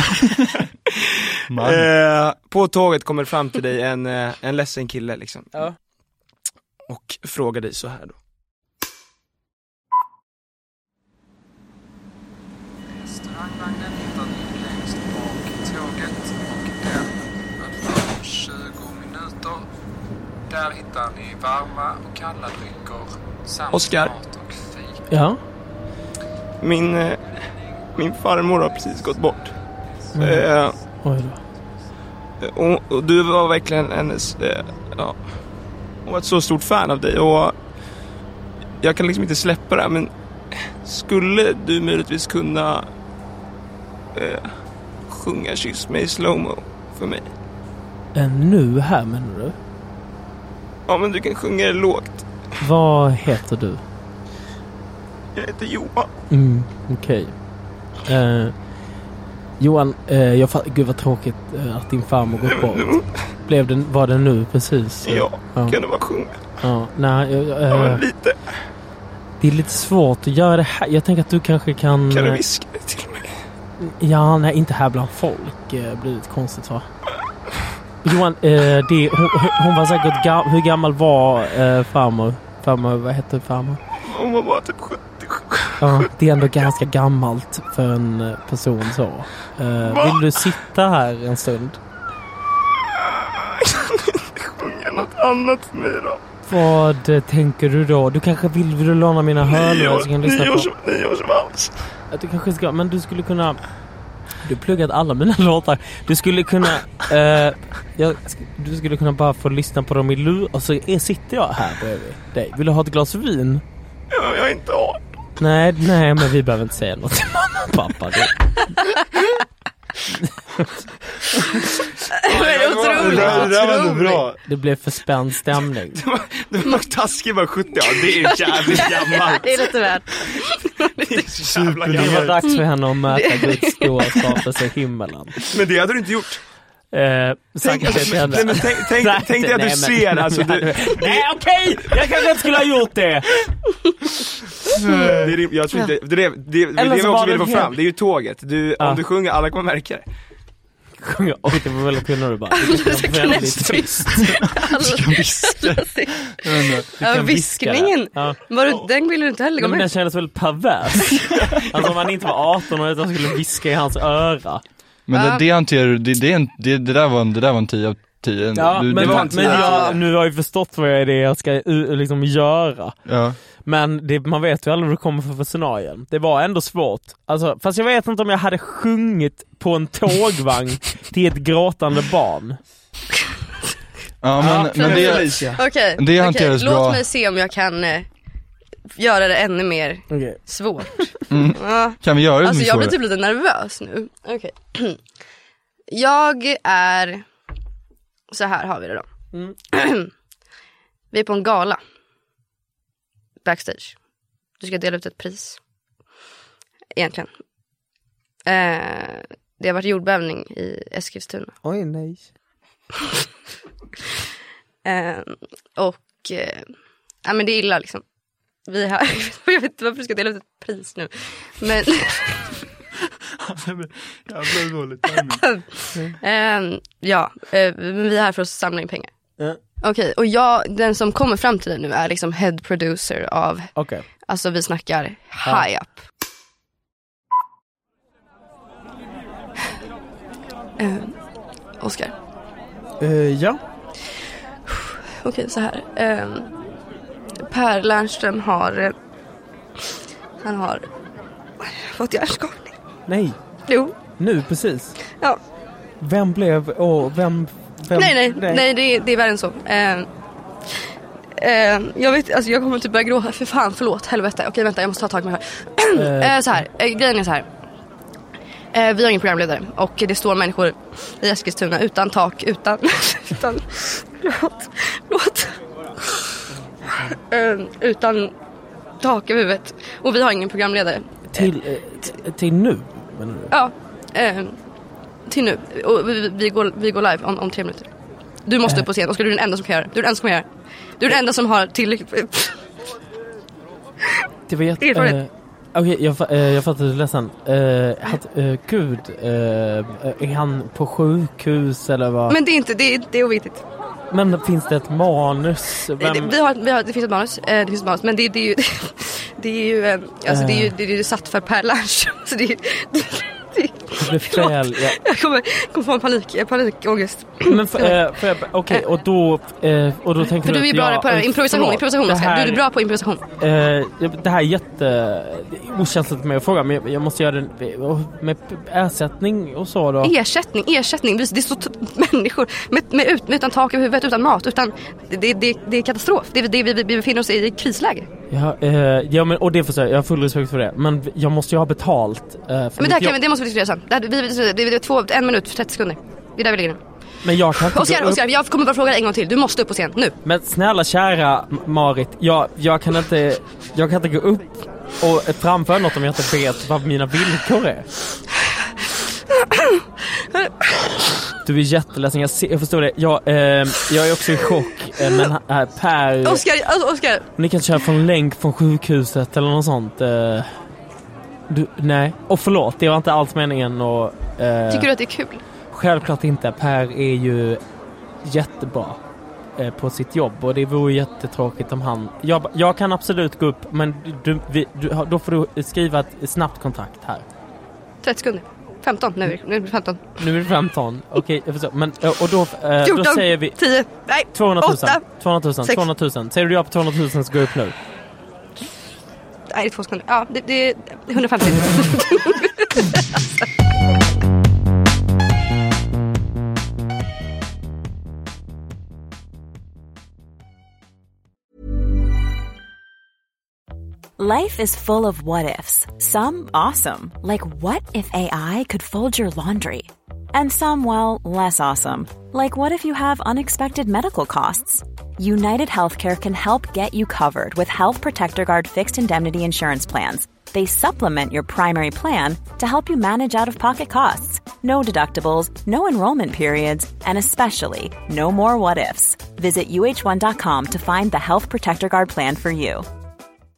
man, Eh, på tåget kommer fram till dig en, eh, en ledsen kille liksom. Ja. Och frågar dig så här då. Restaurangvagnen hittar ni längst bak i tåget och den öppnar om 20 minuter. Där hittar ni varma och kalla drycker samt Oscar. mat och fik. Ja. Min, eh, min farmor har precis gått bort. Eh, Oj då. och, och du var verkligen hennes, eh, ja, hon var ett så stort fan av dig och jag kan liksom inte släppa det här men skulle du möjligtvis kunna eh, sjunga Kyss mig i slowmo för mig? Eh, Nu här menar du? Ja men du kan sjunga det lågt. Vad heter du? Jag heter Johan. Mm, okej. Eh, Johan, eh, jag fa- gud vad tråkigt eh, att din farmor gått bort. Blev den, var det nu precis? eh, Ja, kan du bara sjunga? Ja, nej, jag- jag- Ja, eh, men lite. det är lite svårt att göra det här. Jag tänker att du kanske kan... Kan du eh, viska det till mig? Ja, nej, inte här bland folk eh, blir det konstigt va? Johan, eh, det, hon, hon var säkert... Gam, hur gammal var eh, farmor? Farmor, vad hette farmor? Hon var bara typ 70. Ja, det är ändå ganska gammalt för en eh, person så. Eh, vill du sitta här en stund? Sjunga något annat för mig då. Vad eh, tänker du då? Du kanske vill, vill du låna mina hörlurar så kan du lyssna på... Nyårsvals. Att du kanske ska, men du skulle kunna... Du har pluggat alla mina låtar. Du skulle kunna... Eh, jag, sk- du skulle kunna bara få lyssna på dem i lur och så är, sitter jag här bredvid dig. Vill du ha ett glas vin? Ja, Jag är inte 18. Nej, nej men vi behöver inte säga något till mamma och pappa. Det, Men Det där, det där var inte otroligt. bra. det blev för spänd stämning. Det var nog taskig bara 70. Ja, det är ju jävligt gammalt. Det är lite värt. Det är så jävla Det var gammalt. dags för henne att möta Guds stora skapelse i himmelen. Men det hade du inte gjort. Eh, Tänk, sagt det alltså, till henne. nej, men tänk, tänk, Nej, tänk dig att du nej, men- ser, alltså, nej, du, Nej okej! Jag kanske inte skulle ha gjort det! det, är rim- jag tror inte, det, är- det, är- det, är det Eller så vi var också det ville få helt- fram, det är ju tåget. Du, Ja. Om du sjunger, alla kommer märka det. Sjunga, oj det var väldigt tunna du bara. Det var väldigt tyst. Alltså- Ja, viskningen. Ja. Var du, den ville du inte heller gå Nej, men den med kändes väldigt pervers. alltså om han inte var 18 och utan skulle viska i hans öra. Men Ja. det, det hanterar du, det, det, är en- det, det där var en, det där var en 10 av 10. Ja, du, men, det var, men jag, nu har jag ju förstått vad jag är det jag ska uh, liksom göra. ja. Men det, man vet ju aldrig vad det kommer för, för scenarion. Det var ändå svårt. Alltså, fast jag vet inte om jag hade sjungit på en tågvagn till ett gråtande barn. ja men, men det, Okej, Det okej. hanteras bra. låt mig se om jag kan eh, göra det ännu mer Okej. svårt. Mm. Ja. kan vi göra det Alltså som jag vi blir får det? typ lite nervös nu. Okej. Jag är, så här har vi det då. Mm. vi är på en gala. Backstage. Du ska dela ut ett pris. Egentligen. Eh, det har varit jordbävning i Eskilstuna. Oj nej. Eh, och eh, ja, men det är illa liksom. Vi har, jag vet inte varför du ska dela ut ett pris nu. Men Jävla dåligt Ehm, ja, eh, men vi är här för att samla in pengar. Ja. Okej, och jag, den som kommer fram till dig nu är liksom head producer av, Okej. alltså vi snackar Ja. high up. Ehm, Oscar, Eh, ja. okej så här. Ehm, per Lernström har, eh, han har fått hjärnskakning. Nej. Jo, Nu precis. ja. Vem blev... Åh, vem... vem Nej, nej, nej, det, är, det är värre än så. Eh, eh, jag, vet, alltså, jag kommer typ börja gråta. För fan, förlåt, helvete. Okej, vänta, jag måste ta tag i mig här. eh, så här, eh, grejen är så här. Eh, vi har ingen programledare och det står människor i Eskilstuna utan tak, utan... utan låt, låt. Eh, utan tak över huvudet. Och vi har ingen programledare. Till, eh, t- till nu? menar du? Ja, eh, till nu. Och vi, vi, går, vi går live om, om tre minuter. Du måste upp på scen, Oskar du är den enda som kan göra det. Du är den enda som kan göra det. Du är den enda som har tillräckligt... Det var jätte... Erfarenhet. eh, Okej, jag, fa- eh, jag fattar, du är ledsen. Eh, att, eh, gud, eh, är han på sjukhus eller vad? Men det är inte, det är, det är oviktigt. Men, finns det ett manus? Vem... Det, vi har, vi har, det finns ett manus, eh, det finns ett manus. Men det, det är ju... Det är ju, eh, alltså det är ju, det är ju satt för Per Lernström. Så det är ju... Det, det, Det blev fel. Ja. jag kommer, kommer få en panik, eh, panikångest. Men för, eh, för, jag- okej, och då, eh, och då tänker För du är att ju bra jag- på eh, improvisation, förlåt, improvisation det Oskar. Du här, är bra på improvisation. eh, jag- det här är jätte det är okänsligt med att fråga, men jag, jag måste göra det med ersättning och så då. Ersättning, ersättning. Det står t- människor med, med ut, med utan tak över huvudet, utan mat, utan... Det, det, det är katastrof. Det, är- det, vi, vi befinner oss i krisläge. Ja, eh, ja, men, och det förstår jag, jag har full respekt för det. Men jag måste ju ha betalt. Eh, för Men mitt det, här kan jobb. vi, det måste vi diskutera sen. Det, här, vi, vi- det, det är två, en minut för 30 sekunder. Det är där vi ligger nu. men jag kan inte Oskar, gå upp. Oskar, jag kommer bara fråga dig en gång till. Du måste upp på scen, nu. Men snälla kära M- Marit, jag, jag, kan inte, jag kan inte gå upp och framföra något om jag inte vet vad mina villkor är. Du är jätteledsen, jag, ser, jag förstår det. Jag, eh, jag är också i chock. eh, Men här, Per, Oskar, alltså Oskar. ni kan köra från länk från sjukhuset eller något sånt. eh. Du, nej. Och förlåt, det var inte alls meningen och, eh, Tycker du att det är kul? Självklart inte. Per är ju jättebra eh, på sitt jobb och det vore jättetråkigt om han... Jag, jag kan absolut gå upp men du, vi, du, då får du skriva ett snabbt kontrakt här. 30 sekunder. 15, nu är det- nu är det 15. Nu är det 15, okej jag förstår. Men, eh, och då, eh, då 14. säger vi 10, nej. 200 000. Åtta. 200 000, Sex. 200 000. Säger du ja på 200 000 så går jag upp nu. Nej, det är två sekunder. Ja, det, det är 150. Life is full of what ifs. Some awesome, like what if AI could fold your laundry? And some, well, less awesome, like what if you have unexpected medical costs? United Healthcare can help get you covered with Health Protector Guard fixed indemnity insurance plans. They supplement your primary plan to help you manage out of pocket costs. No deductibles, no enrollment periods, and especially no more what ifs. Visit uh1.com to find the Health Protector Guard plan for you.